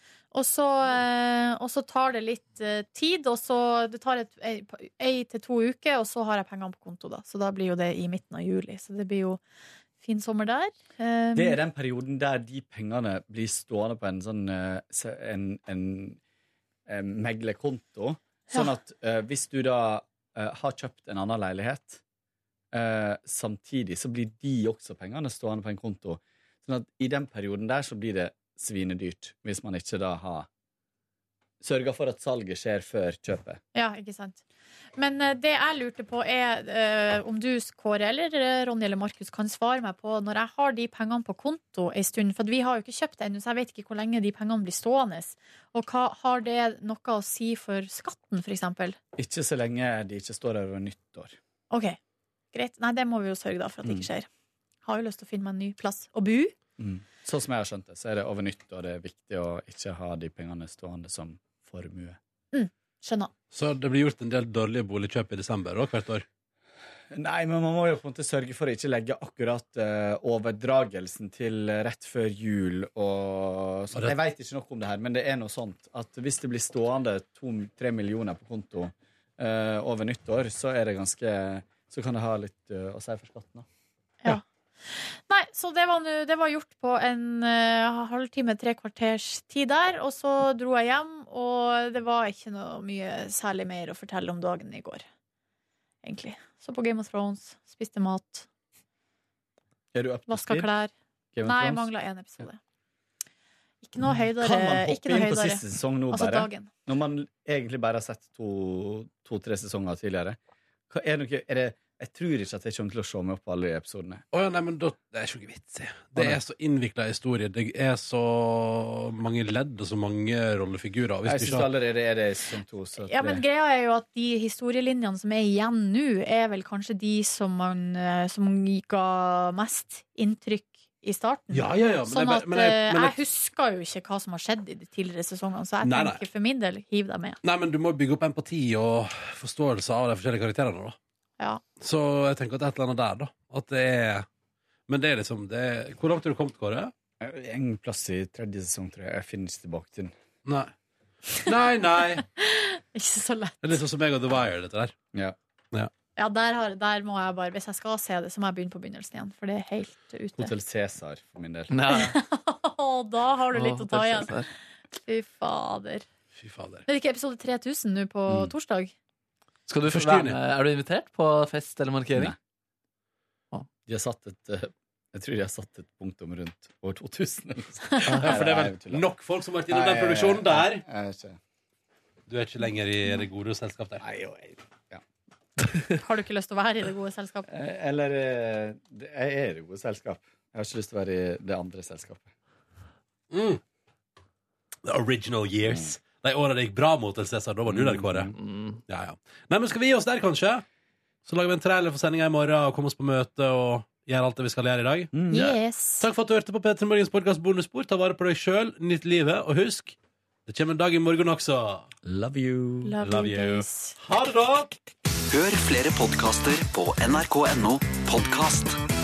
Og, så, eh, og så tar det litt eh, tid, og så det tar et- ei ei til to uker, og så har jeg pengene på konto, da. Så da blir jo det i midten av juli. Så det blir jo fin sommer der. Um, Det er den perioden der de pengene blir stående på en sånn eh, se- en, en, en meglerkonto. Sånn Ja. at eh, hvis du da eh, har kjøpt en annen leilighet, eh, samtidig så blir de også pengene stående på en konto. Sånn at i den perioden der så blir det svinedyrt, hvis man ikke da har sørga for at salget skjer før kjøpet. Ja, ikke sant. Men eh, det jeg lurte på, er eh, om du, Kåre eller eh, Ronny eller Markus, kan svare meg på når jeg har de pengene på konto ei stund, for at vi har jo ikke kjøpt ennå, så jeg vet ikke hvor lenge de pengene blir stående. Og hva, har det noe å si for skatten, for eksempel? Ikke så lenge de ikke står der over nyttår. OK, greit. Nei, det må vi jo sørge da for at det Mm. ikke skjer. Har jo lyst til å finne meg en ny plass å bo. Sånn som jeg har skjønt det, så er det over nyttår det er viktig å ikke ha de pengene stående som formue. Skjønner. Så det blir gjort en del dårlige boligkjøp i desember og hvert år. Nei, men man må jo på en måte sørge for å ikke legge akkurat eh, overdragelsen til rett før jul og sånn. Jeg veit ikke noe om det her, men det er noe sånt at hvis det blir stående to-tre millioner på konto eh, over nyttår, så er det ganske Så kan det ha litt eh, å si for skatten, da. Nei, så det var, nu- det var gjort på en eh, halvtime, tre kvarters tid der, og så dro jeg hjem, og det var ikke noe mye særlig mer å fortelle om dagen i går, egentlig. Så på Game of Thrones, spiste mat, Er du up to vaska speed? klær. Game of Nei, Thrones? Mm. mangla én episode. Ikke noe høydere. Kan man hoppe ikke noe inn på høydere. siste sesong nå, altså bare? dagen. Når man egentlig bare har sett to- to-tre sesonger tidligere. Hva er det, noe- er det, jeg tror ikke at jeg kommer til å se meg opp på alle episodene. Å ja, nei, men da, det er ikke noe vits i. Det Å, nei. er så innvikla historie. Det er så mange ledd og så mange rollefigurer. og Hvis Jeg du syns ikke har allerede er det som to, så Ja, men greia er jo at de historielinjene som er igjen nå, er vel kanskje de som, man, eh, som ga mest inntrykk i starten. Ja, ja, ja, men sånn jeg- at men jeg- eh, men jeg jeg- husker jo ikke hva som har skjedd i de tidligere sesongene, så jeg Nei, nei. tenker for min del hiv deg med. Nei, men du må bygge opp empati og forståelse av de forskjellige karakterene, da. Ja. Så jeg tenker at det er et eller annet der, da. At det er Men det er liksom det er... Hvor langt har du kommet, Kåre? En plass i tredje sesong, tror jeg. Jeg finner ikke tilbake til den. Nei. Nei, nei. Det Ikke så lett. er litt sånn som meg og The Wire, dette der. Ja. Ja, der, har, der må jeg bare Hvis jeg skal se det, så må jeg begynne på begynnelsen igjen, for det er helt ute. Hotell Cæsar, for min del. Nei. Og da har du litt å ta Hotell igjen. Cæsar. Fy fader. Fy fader. Det er ikke episode 3000 nå på Mm. torsdag? Skal du Første være juni. med? Er du invitert på fest eller markering? Nei. De har satt et eh, Jeg tror de har satt et punktum rundt år 2000. Eller Ja, for det er vel nok folk som har vært inne i den produksjonen der. Du er ikke lenger i det gode selskap der. Har du ikke lyst til å være i det gode selskapet? Eller eh, det- Jeg er i det gode selskap. Jeg har ikke lyst til å være i det andre selskapet. Mm. The original years. De åra det gikk bra mot LCSR. Da var du der, Kåre. Ja, ja. Nei, men skal vi gi oss der, kanskje? Så lager vi en trailer for sendinga i morgen og kommer oss på møte og gjør alt det vi skal gjøre i dag. Mm. Takk for at du hørte på P3 Morgens podkast Bonusspor. Ta vare på deg sjøl, nytt livet, og husk det kommer en dag i morgen også. Love you. Love, you. Ha det, da! Hør flere podkaster på nrk.no podkast.